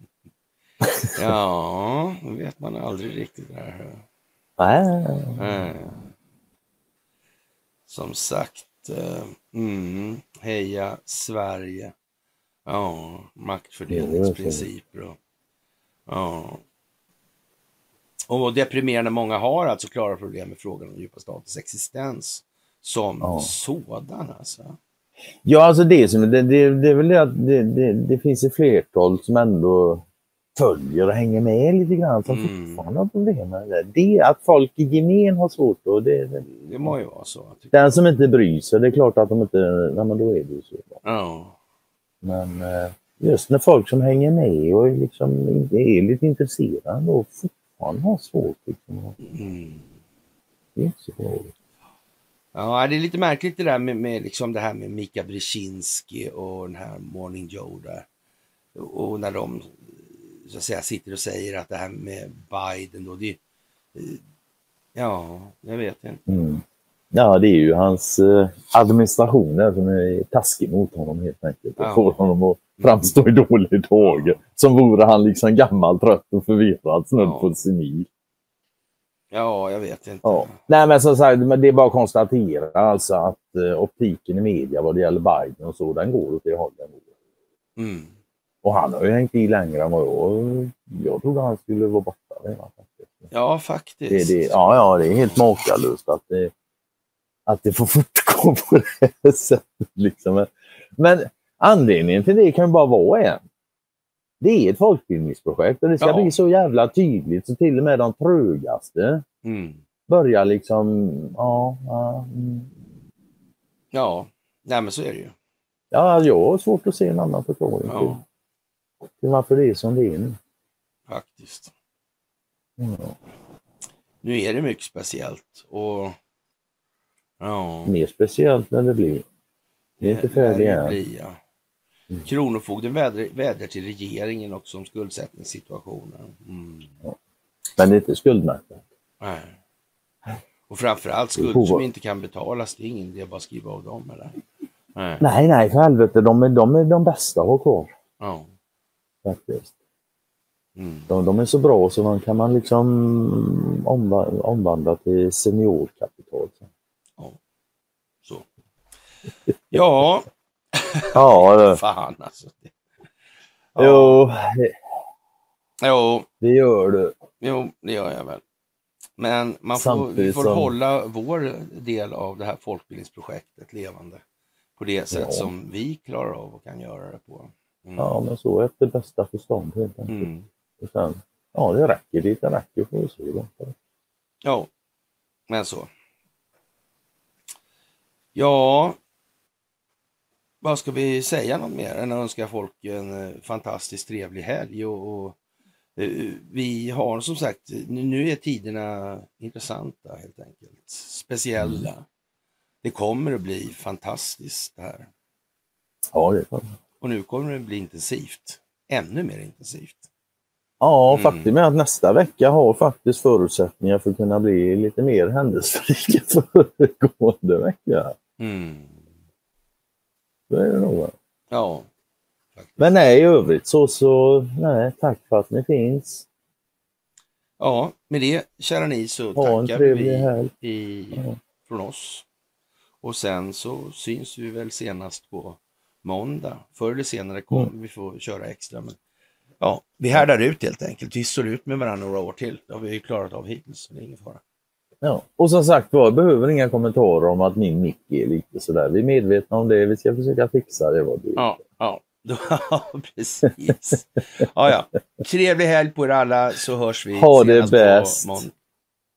Ja, det vet man aldrig riktigt. Där. Nej. Mm. Som sagt, eh, mm, heja Sverige. Ja, maktfördelningsprinciper och ja. Och deprimerande många har alltså klara problem med frågan om djupa statens existens som Ja. sådan alltså. Ja, alltså det, som, det, det, det är väl det att det, det, det finns ett flertal som ändå följer och hänger med lite grann som Mm. fortfarande har problem med det. Det att folk i gemen har svårt och det, det, Det må ju vara så. Den som inte bryr sig, det är klart att de inte, nej men då är det ju så. Ja. Men eh, just när folk som hänger med och liksom är lite intresserade och fortfarande har svårt liksom. Mm. Det är inte så bra. Ja, det är lite märkligt det där med, med liksom det här med Mika Brzezinski och den här Morning Joe där. Och när de så att säga sitter och säger att det här med Biden då, det, ja, jag vet inte. Mm. Ja, det är ju hans eh, administration där som är taskig mot honom helt enkelt. Och Ja. får honom att framstå i dålig dager. Som vore han liksom gammal, trött och förvirrad snudd Ja. på senil. Ja, jag vet inte. Ja. Nej men som sagt, det är bara att konstatera alltså att eh, optiken i media vad det gäller Biden och så, den går åt det hållet. Mm. Och han har ju hängt i längre än vad jag... Jag trodde han skulle vara borta redan. faktiskt. Ja, faktiskt. Det, det, ja, ja, det är helt makalöst att det, att det får fortgå på det här sättet. Liksom. Men anledningen till det kan ju bara vara en. Det är ett folkbildningsprojekt och det ska Ja. bli så jävla tydligt så till och med de trögaste Mm. börjar liksom... Ja, ja, mm. Ja, nej men så är det ju. ja, jag har svårt att se en annan förklaring till, Ja, till varför det är som det är nu. faktiskt. Ja. Nu är det mycket speciellt och ja. Mer speciellt när det blir. Det är inte färdigt än. Ja. Mm. Kronofogden vädrar, vädrar till regeringen också om skuldsättningssituationen. Mm. Men det är inte skuldmättat. Nej. Och framförallt skulder som inte kan betalas, det är ingen idé att bara skriva av dem eller? Nej. Nej, nej, för helvete. De är de, är de bästa att ha kvar. Ja. Faktiskt. Mm. De, de är så bra så de kan man liksom omva, omvandla till seniorkapital. Så. Ja, Ja, det, fan alltså. Ja. jo, Jo, det gör du. jo, det gör jag väl. Men man får, vi får som- hålla vår del av det här folkbildningsprojektet levande på det sätt Ja. som vi klarar av och kan göra det på. Mm. Ja, men så efter bästa förstånd helt enkelt. Mm. Och sen, ja, det räcker dit det räcker får vi se. Ja, men så. Ja, vad ska vi säga något mer än att önska folk en eh, fantastiskt trevlig helg och, och eh, vi har som sagt, nu, är tiderna intressanta helt enkelt, speciella. Det kommer att bli fantastiskt det här Ja, det får och nu kommer det bli intensivt, ännu mer intensivt. Ja, Mm. faktum är att nästa vecka har faktiskt förutsättningar för att kunna bli lite mer händelserik än föregående vecka. Mm. Det är det nog. Ja, faktiskt. Men nej, i övrigt så, så nej, tack för att ni finns. ja, med det kära ni så Ha tackar vi helg. i, Ja. från oss. Och sen så syns vi väl senast på måndag. Förr eller senare kommer Mm. vi få köra extra. Men, ja, vi härdar ut helt enkelt. Vi står ut med varandra några år till. Det har vi ju klarat av hittills. så Det är ingen fara. Ja. Och som sagt var, behöver inga kommentarer om att min mick är lite sådär. Vi är medvetna om det, vi ska försöka fixa det. Vad det Ja, ja. Ja, precis. Ja, ja. Trevlig helg på er alla så hörs vi Ha det bäst.